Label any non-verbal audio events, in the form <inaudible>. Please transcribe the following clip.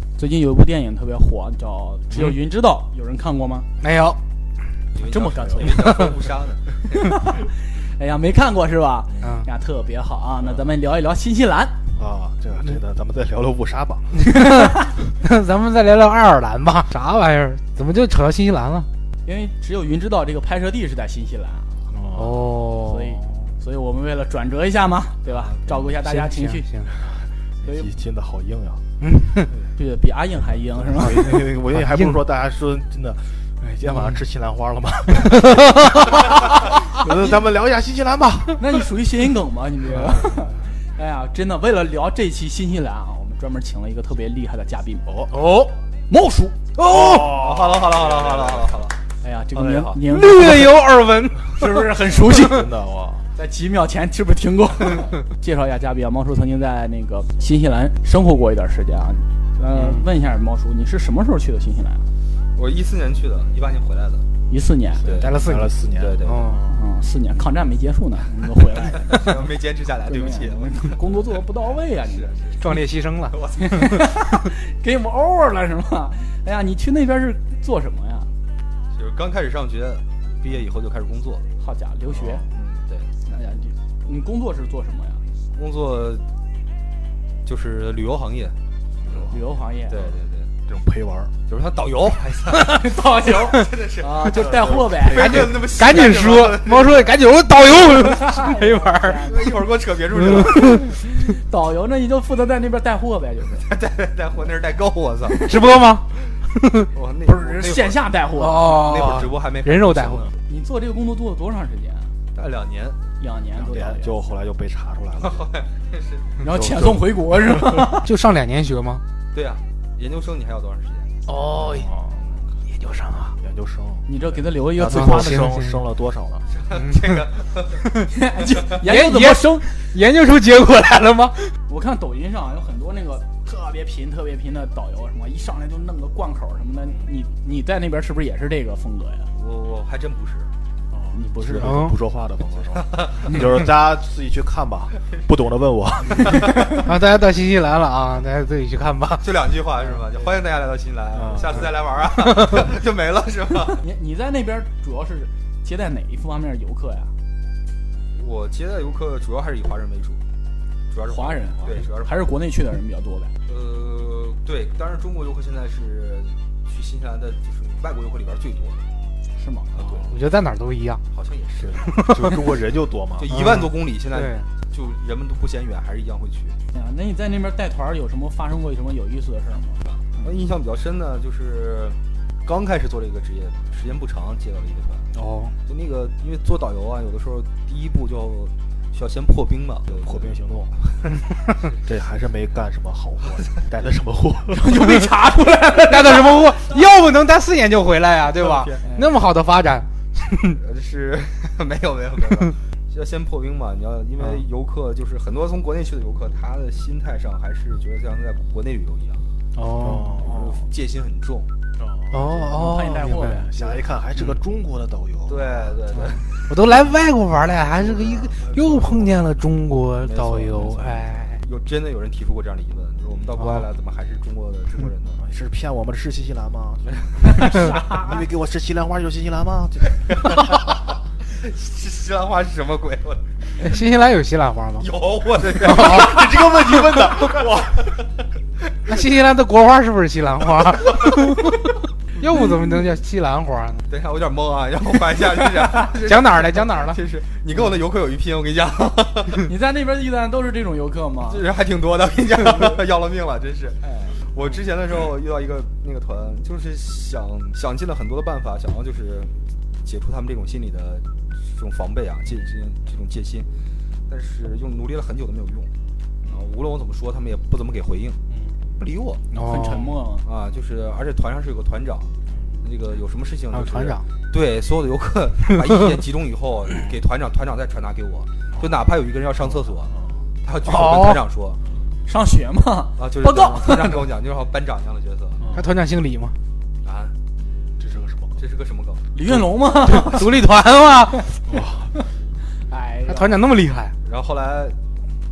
最近有一部电影特别火，叫《只有云知道》，有人看过吗？没有，这么干脆因为要说误杀呢。哎呀，没看过是吧？嗯，呀，特别好啊！那咱们聊一聊新西兰。啊，这嗯个这个，咱们再聊聊误杀吧。 <laughs> 咱们再聊聊爱尔兰吧，啥玩意儿？怎么就扯到新西兰了？因为只有云知道这个拍摄地是在新西兰，哦，哦，所以，所以我们为了转折一下嘛，对吧？照顾一下大家情绪，行，所这以期嗯亲的好硬呀！啊对比阿硬还硬是吗？ <laughs> 我觉得还不如说大家说真的，哎，今天嗯晚上吃西兰 <laughs> 花了吗？呃咱们聊一下新西兰吧。 <laughs> 那你属于谐音梗吗？你这个， <laughs> 哎呀，真的，为了聊这期新西兰啊，我们专门请了一个特别厉害的嘉宾哦哦，猫叔哦，哦，好了好了好了好了哦好了好了，哎呀，这个哎名好名略有耳闻。是不是很熟悉？真的哦哇，在几秒前是不是听 <laughs> 过？介绍一下嘉宾啊，猫叔曾经在那个新西兰生活过一段时间啊。呃，嗯问一下猫叔，你是什么时候去的新西兰啊？我一四年去的，一八年回来的。一四年，对，待了四待了年，四年，对对哦，嗯，四年，抗战没结束呢，你们都回来了，没坚持下来， <laughs> 对不起。<laughs> 我工作做的不到位啊，你这壮烈牺牲了。我操， game over 了是吗？哎呀，你去那边是做什么呀？就是刚开始上学，毕业以后就开始工作。好家伙，留学？嗯，对，哎呀，你你工作是做什么呀？工作就是旅游行业。旅游行业？对对对，这种陪玩儿，就是他导游，还操， <laughs> 导游 <laughs> 真的是啊，就带货呗。非得那么 <laughs> 细赶紧说， <laughs> 猫说赶紧，我导游 <laughs> 没玩儿。一会儿给我扯别处去了， <laughs> 导游那你就负责在那边带货呗， <laughs> 就是带带货那是代购，我操！直播吗？我那不是那会儿线下带货。哦那会儿直播还没人肉带货呢，你做这个工作做了多长时间啊？大概两年。两年多对就后来就被查出来了。然后遣送回国是吗？就上两年学吗？对啊，研究生你还有多长时间？ <laughs> 哦，哦，研究生啊，研究生，你这给他留一个那最最夸后的行生行生了多少呢？这个研究怎么生？研究出结果来了吗？我看抖音上有很多那个特别贫、特别贫的导游，什么一上来就弄个贯口什么的。你你在那边是不是也是这个风格呀？我我还真不是，哦，你不是是啊不说话的风格 <laughs> 是吧，就是大家自己去看吧，不懂的问我。 <laughs> 啊，大家到新西兰了啊，大家自己去看吧。就两句话是吧？就欢迎大家来到新西啊兰，下次再来玩儿啊， <laughs> 就没了是吧？ <laughs> 你你在那边主要是接待哪一方面的游客呀？我接待游客主要还是以华人为主，主要是华人啊对，主要是还是国内去的人比较多呗？呃对，当然中国游客现在是去新西兰的，就是外国游客里边儿最多的是吗？啊，对，我觉得在哪儿都一样。好像也是， <laughs> 就中国人就多嘛 <laughs> 就，一万多公里，现在对，就人们都不嫌远，还是一样会去。对啊，那你在那边带团儿有什么发生过什么有意思的事儿吗？ <laughs> 那印象比较深的就是刚开始做这个职业，时间不长，接到了一个团。哦，就那个，因为做导游啊，有的时候第一步就需要先破冰嘛，破冰行 <laughs> 动，这还是没干什么好活，带的什么货？就被查出来。 <laughs> 待到什么货？要不能待四年就回来呀、对吧？那么好的发展， <laughs> 呃是没有没有没 <laughs> 有，啊要先破冰嘛。你要因为嗯游客就是很多从国内去的游客，他的心态上还是觉得像在国内旅游一样，哦 <laughs> 哦就是戒心很重。哦哦，怕你带货明白呗下嗯一看还是个中国的导游，对，对对，我都来外国玩了呀，还是个一个又碰见了中国导游， <laughs> 哎，有真的有人提出过这样的疑问，就是我们到国外来，怎么还是中国的中国人 <laughs> 呢？你是骗我们是新西兰吗？你以为给我吃西兰花就是新西兰吗？ <laughs> 西西兰话是什么鬼？我新西兰有西啊兰花吗？有我 <laughs> 的天！你这个问题问的， <laughs> 哇！那新西兰的国花是不是西兰花？ <laughs> 要不怎么能叫西兰花呢？等一下，我有点懵啊，让我缓一下，是 <laughs> 这样。讲哪儿了？讲哪儿 <laughs> 了？真是，你跟我的游客有一拼，我跟你讲。 <laughs> 你在那边遇到都是这种游客吗这？人还挺多的，我跟你讲， <laughs> 要了命了，真是。哎，我之前的时候遇到一个那个团，就是想想尽了很多的办法，想要就是解除他们这种心理的这种防备啊，戒这这种戒心，但是用努力了很久都没有用啊。无论我怎么说，他们也不怎么给回应，不理我很沉默吗。啊。就是而且团上是有个团长，那个有什么事情、哦。就啊，是船长，对所有的游客把意见集中以后给团长，团长再传达给我。就哪怕有一个人要上厕所，他要举手跟团长说。上学嘛，啊，就是报告。团长跟我讲，就是好像班长一样的角色那团长姓李 <laughs> 吗？啊，这是个什么？这是个什么梗？李云龙嘛，独立团吗？ <laughs> 哎呀，那团长那么厉害？然后后来